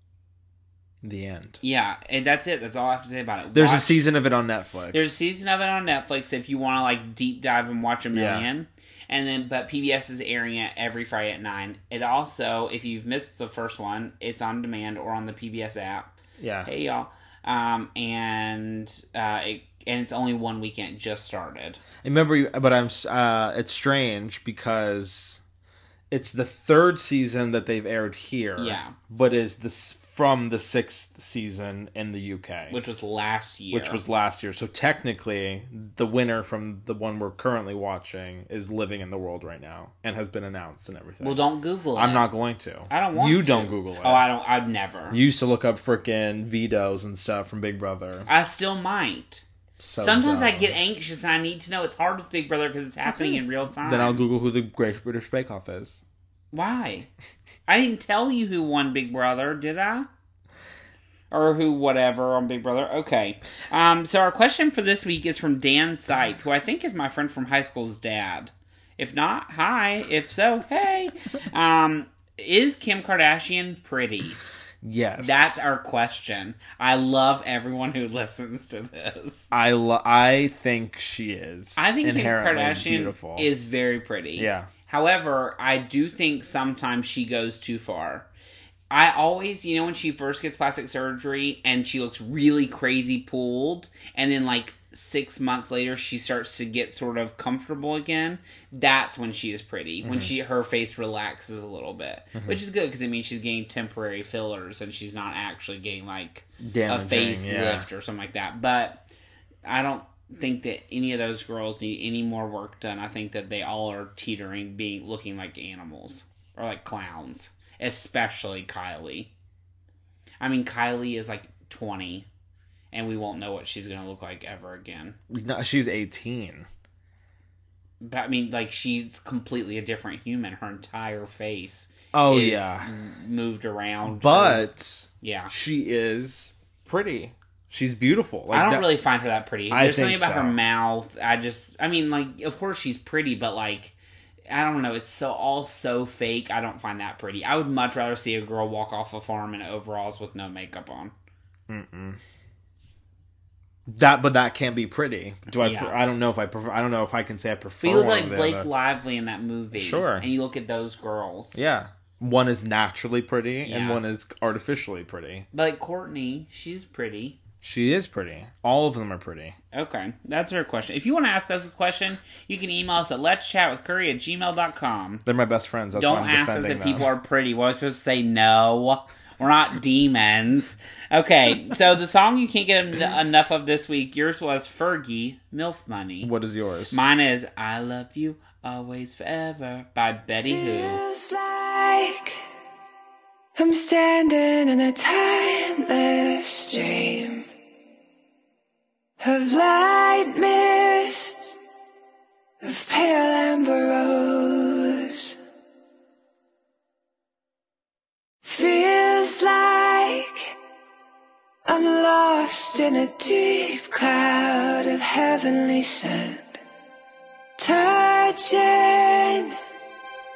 The end. Yeah, and that's it. That's all I have to say about it. There's a Watch- season of it on Netflix. There's a season of it on Netflix if you want to like deep dive and watch a Yeah. million. And then, but PBS is airing it every Friday at nine. It also, if you've missed the first one, it's on demand or on the PBS app. yeah. Hey y'all, um, and uh, it, and it's only one weekend. It Just started. I remember, you, but I'm. s- Uh, it's strange because it's the third season that they've aired here. Yeah. But is this from the sixth season in the UK, which was last year. which was last year? So technically, the winner from the one we're currently watching is living in the world right now and has been announced and everything. well, don't Google. It. I'm not going to. I don't want you. to. Don't Google it. Oh, I don't. I'd never. you used to look up frickin' vetoes and stuff from Big Brother. I still might. So Sometimes I dumb. get anxious and I need to know. It's hard with Big Brother because it's happening in real time. Then I'll Google who the Great British Bake Off is. Why? I didn't tell you who won Big Brother, did I? Or who, whatever, on Big Brother. Okay. Um, so our question for this week is from Dan Sipe, who I think is my friend from high school's dad. If not, hi. If so, hey. Um, is Kim Kardashian pretty? Yes, That's our question. I love everyone who listens to this. I lo- I think she is. I think Kim inherently Kardashian beautiful. is very pretty. Yeah. However, I do think sometimes she goes too far. I always, you know, when she first gets plastic surgery and she looks really crazy pulled, and then like six months later she starts to get sort of comfortable again. That's when she is pretty. Mm-hmm. When she her face relaxes a little bit, which is good because it means she's getting temporary fillers and she's not actually getting like a Damaging, facelift yeah. or something like that. But I don't think that any of those girls need any more work done. I think that they all are teetering, being looking like animals or like clowns, especially Kylie. I mean, Kylie is like twenty, and we won't know what she's gonna look like ever again. No, she's eighteen. But I mean, like she's completely a different human. Her entire face. Oh is yeah, m- moved around. but yeah, she is pretty. She's beautiful. Like I don't that- really find her that pretty. I There's think something about so. her mouth. I just, I mean, like, of course she's pretty, but like, I don't know. It's so all so fake. I don't find that pretty. I would much rather see a girl walk off a farm in overalls with no makeup on. that, but that can be pretty. Do I? Yeah. pre- I don't know if I prefer. I don't know if I can say I prefer. But you look one like or the Blake other. Lively in that movie, Sure. and you look at those girls. Yeah, one is naturally pretty and Yeah. one is artificially pretty. But like Courtney, she's pretty. She is pretty. All of them are pretty. Okay, that's her question. If you want to ask us a question, you can email us at let's chat with curry at gmail.com. They're my best friends. That's Don't why I'm ask us defending if them. people are pretty. We're supposed to say no. We're not demons. Okay, so the song you can't get en- enough of this week, yours was Fergie, MILF Money. What is yours? Mine is I Love You Always Forever by Betty Who. Feels like I'm standing in a timeless dream of light mists, of pale amber rose. Feels like I'm lost in a deep cloud of heavenly scent, touching